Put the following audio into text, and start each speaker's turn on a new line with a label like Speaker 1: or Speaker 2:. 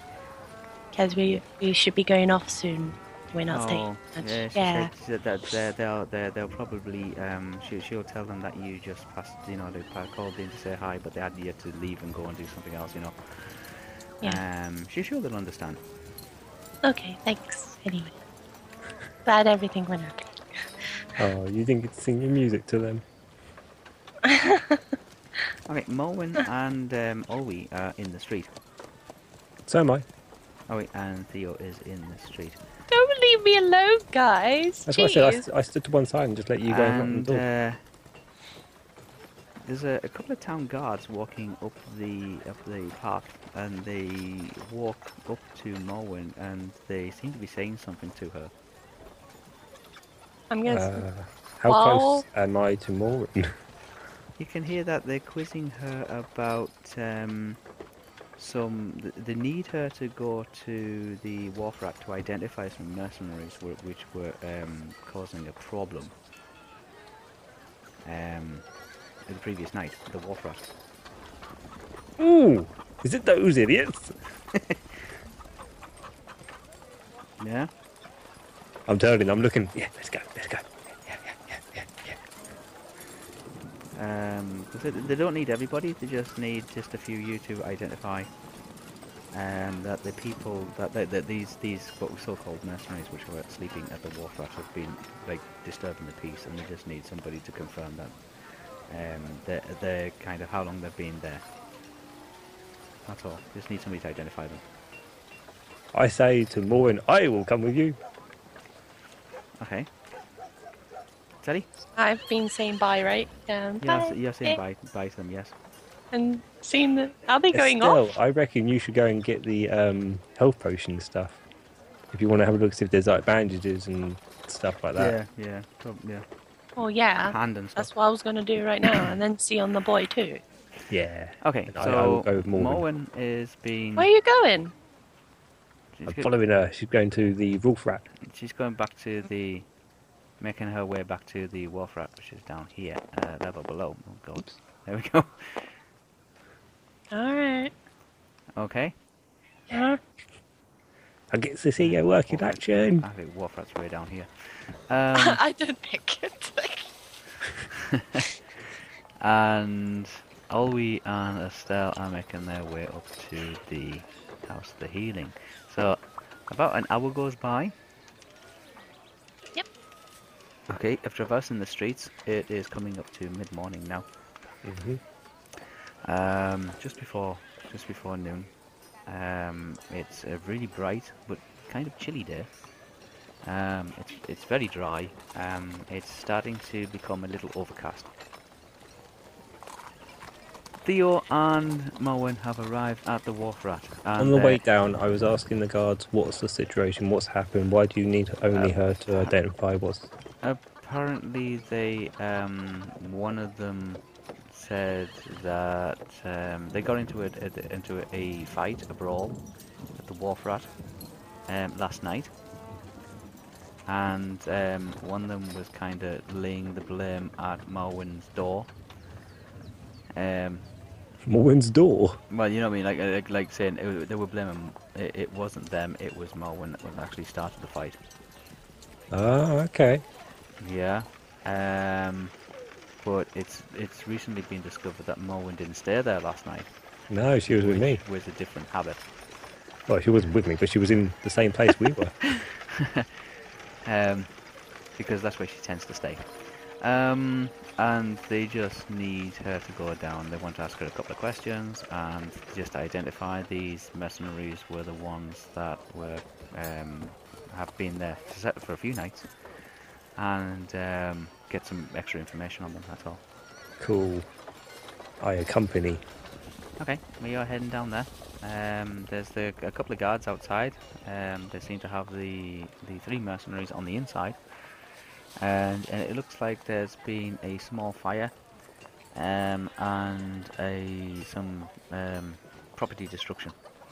Speaker 1: because we we should be going off soon. We're not
Speaker 2: Oh,
Speaker 1: staying. much.
Speaker 2: yeah, she
Speaker 1: yeah.
Speaker 2: said- she said that they're, they'll, they're, they'll probably, um, she, she'll tell them that you just passed, you know, they pa- called in to say hi, but they had yet to leave and go and do something else, you know.
Speaker 1: Yeah.
Speaker 2: Um, she's sure they'll understand.
Speaker 1: Okay. Thanks. Anyway. That everything went up.
Speaker 3: Oh, you think it's singing music to them?
Speaker 2: Okay, Moen and um, Owie are in the street.
Speaker 3: So am I.
Speaker 2: Owie and Theo is in the street.
Speaker 1: Don't leave me alone, guys.
Speaker 3: That's why I said I,
Speaker 1: Jeez.
Speaker 3: st- I stood to one side and just let you go and knock on
Speaker 2: and
Speaker 3: the door.
Speaker 2: uh, there's a, a couple of town guards walking up the up the path, and they walk up to Moen, and they seem to be saying something to her.
Speaker 1: I'm gonna.
Speaker 3: Uh, how
Speaker 1: Well-
Speaker 3: close am I to Morin?
Speaker 2: You can hear that they're quizzing her about um, some. th- They need her to go to the Wharf Rat to identify some mercenaries wh- which were um, causing a problem um, the previous night. The Wharf Rat.
Speaker 3: Ooh, is it those idiots?
Speaker 2: Yeah.
Speaker 3: I'm turning. I'm looking. Yeah, let's go. Let's go. Yeah, yeah, yeah, yeah, yeah.
Speaker 2: Um, they, they don't need everybody. They just need just a few you to identify. Um, that the people that, that, that these these what so-called mercenaries which were sleeping at the wharf rat have been like disturbing the peace, and they just need somebody to confirm that. Um, they're, they're kind of how long they've been there. That's all. Just need somebody to identify them.
Speaker 3: I say to Morin, I will come with you.
Speaker 2: Okay. Teddy,
Speaker 1: I've been saying bye, right? Um,
Speaker 2: you're,
Speaker 1: bye.
Speaker 2: s- you're saying bye, bye to them, yes.
Speaker 1: And seeing that are they going
Speaker 3: Estelle,
Speaker 1: off?
Speaker 3: I reckon you should go and get the um, health potion stuff. If you want to have a look, see if there's like bandages and stuff like that.
Speaker 2: Yeah, yeah, prob- yeah.
Speaker 1: Oh yeah,
Speaker 2: Hand and stuff.
Speaker 1: that's what I was gonna do right now, and then see on the boy too.
Speaker 3: Yeah.
Speaker 2: Okay,
Speaker 3: And I- I will
Speaker 2: so
Speaker 3: go with Morwen.
Speaker 2: Morwen is being.
Speaker 1: Where are you going?
Speaker 2: she's
Speaker 3: I'm
Speaker 2: go-
Speaker 3: following her. She's going to the wolf rat.
Speaker 2: She's going back to the, making her way back to the wharf rat, which is down here, uh, level below. Oh god, there we go.
Speaker 1: All right.
Speaker 2: Okay,
Speaker 1: Uh,
Speaker 3: I get to see her work in action.
Speaker 2: I think wharf rat's way down here. Um,
Speaker 1: I didn't pick it.
Speaker 2: and Olwe and Estelle are making their way up to the house of the healing. So about an hour goes by.
Speaker 1: Yep.
Speaker 2: Okay, after traversing the streets, it is coming up to mid-morning now.
Speaker 3: Mm-hmm.
Speaker 2: Um, just before, just before noon. Um, it's a really bright but kind of chilly day. Um, it's it's very dry. Um, it's starting to become a little overcast. Theo and Moen have arrived at the Wharf Rat. And
Speaker 3: On the
Speaker 2: uh,
Speaker 3: way down, I was asking the guards, "What's the situation? What's happened? Why do you need only
Speaker 2: Uh,
Speaker 3: her to identify what's?"
Speaker 2: Apparently, they um, one of them said that um, they got into a, a into a fight, a brawl, at the Wharf Rat um, last night, and um, one of them was kind of laying the blame at Marwin's door. Um,
Speaker 3: Morwen's door.
Speaker 2: well, you know what I mean, like like, like saying it, wa- they were blaming it, it wasn't them, it was Marwin that actually started the fight.
Speaker 3: Ah, okay.
Speaker 2: Yeah. Um, but it's it's recently been discovered that Morwen didn't stay there last night.
Speaker 3: No, she was with me.
Speaker 2: which was a different habit.
Speaker 3: Well, she wasn't with me, but she was in the same place we were.
Speaker 2: Um, because that's where she tends to stay. Um, and they just need her to go down. They want to ask her a couple of questions and just identify these mercenaries were the ones that were um, have been there to set for a few nights, and um, get some extra information on them. That's all.
Speaker 3: Cool. I accompany.
Speaker 2: Okay, we are heading down there. Um, there's the, a couple of guards outside. Um, they seem to have the the three mercenaries on the inside, and, uh it looks like there's been a small fire, um, and a some um, property destruction.